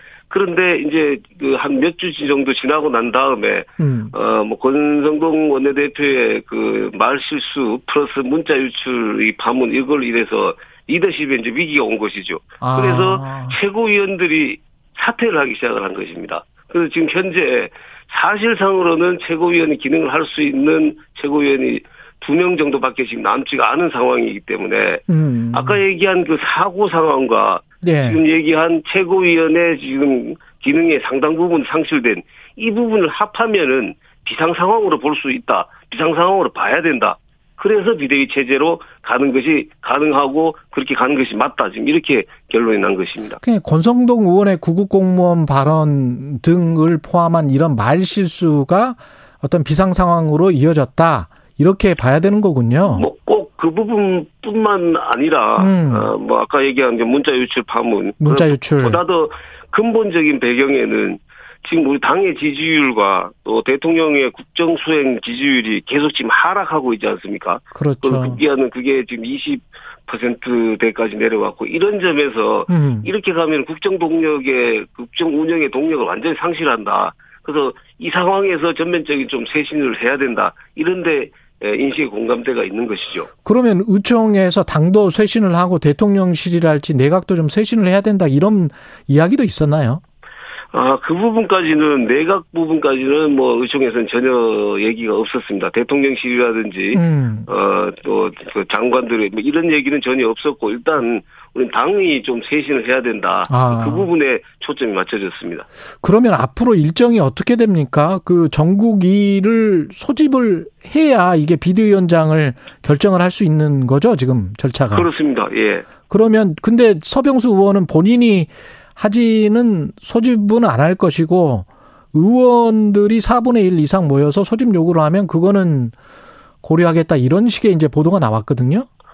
그런데 이제 그 한 몇 주 정도 지나고 난 다음에 음. 어뭐 권성동 원내대표의 그 말 실수 플러스 문자 유출의 파문 이걸 인해서 리더십에 이제 위기가 온 것이죠. 아. 그래서 최고위원들이 사퇴를 하기 시작을 한 것입니다. 그래서 지금 현재 사실상으로는 최고위원이 기능을 할 수 있는 최고위원이 두 명 정도밖에 지금 남지가 않은 상황이기 때문에 음. 아까 얘기한 그 사고 상황과 예. 지금 얘기한 최고위원회 지금 기능의 상당 부분 상실된 이 부분을 합하면은 비상 상황으로 볼 수 있다. 비상 상황으로 봐야 된다. 그래서 비대위 체제로 가는 것이 가능하고 그렇게 가는 것이 맞다. 지금 이렇게 결론이 난 것입니다. 권성동 의원의 구급 공무원 발언 등을 포함한 이런 말 실수가 어떤 비상 상황으로 이어졌다. 이렇게 봐야 되는 거군요. 뭐 꼭 그 부분뿐만 아니라 음. 어, 뭐 아까 얘기한 게 문자 유출 파문 문자 유출. 보다 더 근본적인 배경에는 지금 우리 당의 지지율과 또 대통령의 국정 수행 지지율이 계속 지금 하락하고 있지 않습니까? 그 그렇죠. 급기야는 그게 지금 20%대까지 내려왔고 이런 점에서 음. 이렇게 가면 국정 동력의 국정 운영의 동력을 완전히 상실한다. 그래서 이 상황에서 전면적인 좀 쇄신을 해야 된다. 이런데 인식의 공감대가 있는 것이죠. 그러면 의총에서 당도 쇄신을 하고 대통령실이랄지 내각도 좀 쇄신을 해야 된다 이런 이야기도 있었나요? 아, 그 부분까지는, 내각 부분까지는 뭐, 의총에서는 전혀 얘기가 없었습니다. 대통령실이라든지, 음. 어, 또, 그 장관들의 뭐 이런 얘기는 전혀 없었고, 일단, 우리 당이 좀 쇄신을 해야 된다. 아. 그 부분에 초점이 맞춰졌습니다. 그러면 앞으로 일정이 어떻게 됩니까? 그 전국위를 소집을 해야 이게 비대위원장을 결정을 할 수 있는 거죠, 지금 절차가. 그렇습니다. 예. 그러면 근데 서병수 의원은 본인이 하지는 소집은 안 할 것이고 의원들이 4분의 1 이상 모여서 소집 요구를 하면 그거는 고려하겠다 이런 식의 이제 보도가 나왔거든요.